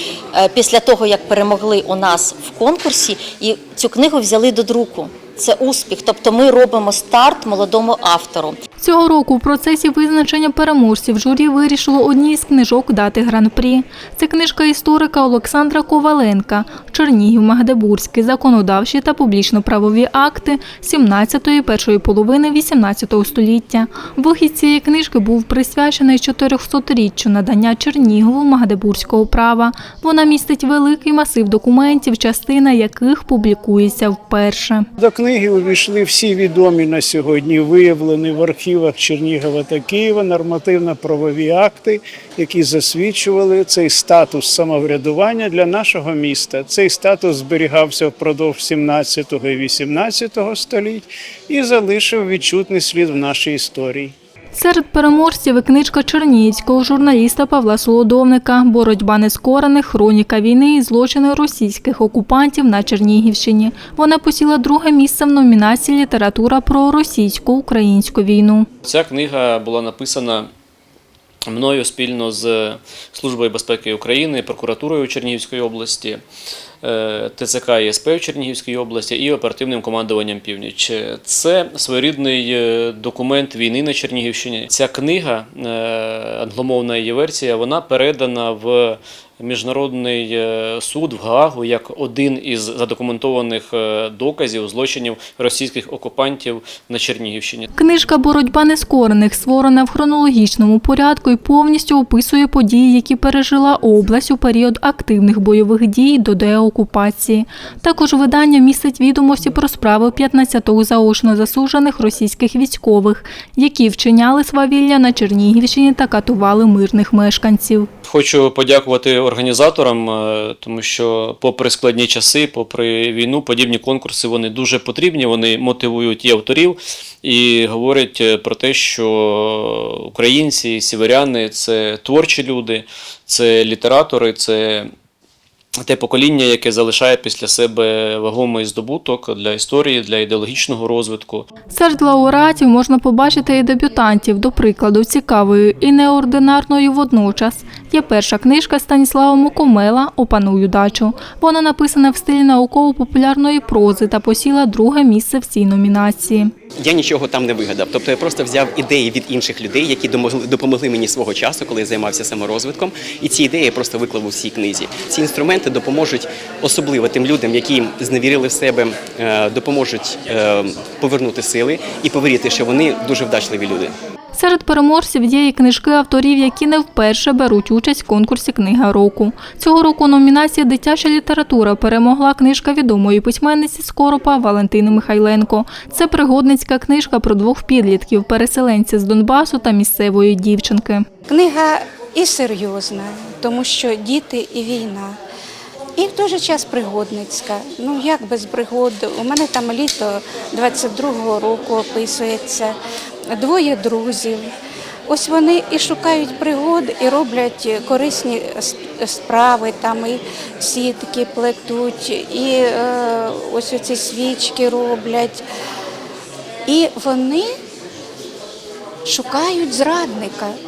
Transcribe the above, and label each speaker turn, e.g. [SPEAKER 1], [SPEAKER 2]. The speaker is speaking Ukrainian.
[SPEAKER 1] е, після того як перемогли у нас в конкурсі, і цю книгу взяли до друку. Це успіх, тобто ми робимо старт молодому автору.
[SPEAKER 2] Цього року в процесі визначення переможців журі вирішило одній з книжок дати гран-прі. Це книжка історика Олександра Коваленка Чернігів Магдебурзький, законодавчі та публічно-правові акти 17-ї першої половини 18 століття. Вихід цієї книжки був присвячений 400-річчю надання Чернігову Магдебурзького права. Вона містить великий масив документів, частина яких публікується вперше.
[SPEAKER 3] Книги увійшли всі відомі на сьогодні виявлені в архівах Чернігова та Києва нормативно-правові акти, які засвідчували цей статус самоврядування для нашого міста. Цей статус зберігався впродовж 17 і 18 століть і залишив відчутний слід в нашій історії.
[SPEAKER 2] Серед переможців і книжка чернігівського журналіста Павла Солодовника «Боротьба нескорених. Хроніка війни і злочини російських окупантів на Чернігівщині». Вона посіла друге місце в номінації «Література про російсько-українську війну».
[SPEAKER 4] Ця книга була написана мною спільно з Службою безпеки України, прокуратурою Чернігівської області, ТЦК ЄСП в Чернігівській області і оперативним командуванням Північ. Це своєрідний е, документ війни на Чернігівщині. Ця книга, е, англомовна її версія, вона передана в Міжнародний е, суд в Гаагу як один із задокументованих е, доказів злочинів російських окупантів на Чернігівщині.
[SPEAKER 2] Книжка «Боротьба нескорених» створена в хронологічному порядку і повністю описує події, які пережила область у період активних бойових дій до деокупації. Також видання містить відомості про справи 15 заочно засуджених російських військових, які вчиняли свавілля на Чернігівщині та катували мирних мешканців.
[SPEAKER 4] Хочу подякувати організаторам, е, тому що, попри складні часи, попри війну, подібні конкурси вони дуже потрібні. Вони мотивують і авторів і говорять е, про те, що українці, сіверяни це творчі люди, це літератори, це те покоління, яке залишає після себе вагомий здобуток для історії, для ідеологічного розвитку.
[SPEAKER 2] Серед лауреатів можна побачити і дебютантів, до прикладу, цікавою і неординарною водночас. Є перша книжка Станіслава Мукомела «Опаную дачу». Вона написана в стилі науково-популярної прози та посіла друге місце в цій номінації.
[SPEAKER 5] Я нічого там не вигадав. Тобто я просто взяв ідеї від інших людей, які допомогли мені свого часу, коли я займався саморозвитком. І ці ідеї я просто виклав у цій книзі. Ці інструменти допоможуть особливо тим людям, які зневірили в себе, е, допоможуть е, повернути сили і повірити, що вони дуже вдачливі люди.
[SPEAKER 2] Серед переможців є і книжки авторів, які не вперше беруть участь в конкурсі Книга року. Цього року у номінації Дитяча література перемогла книжка відомої письменниці Скоропа Валентини Михайленко. Це пригодницька книжка про двох підлітків, переселенців з Донбасу та місцевої дівчинки.
[SPEAKER 6] Книга і серйозна, тому що діти і війна. І в той же час пригодницька. Ну як без пригод? У мене там літо 22-го року описується. Двоє друзів. Ось вони і шукають пригод, і роблять корисні справи, там і сітки плетуть, і е, ось оці свічки роблять. І вони шукають зрадника.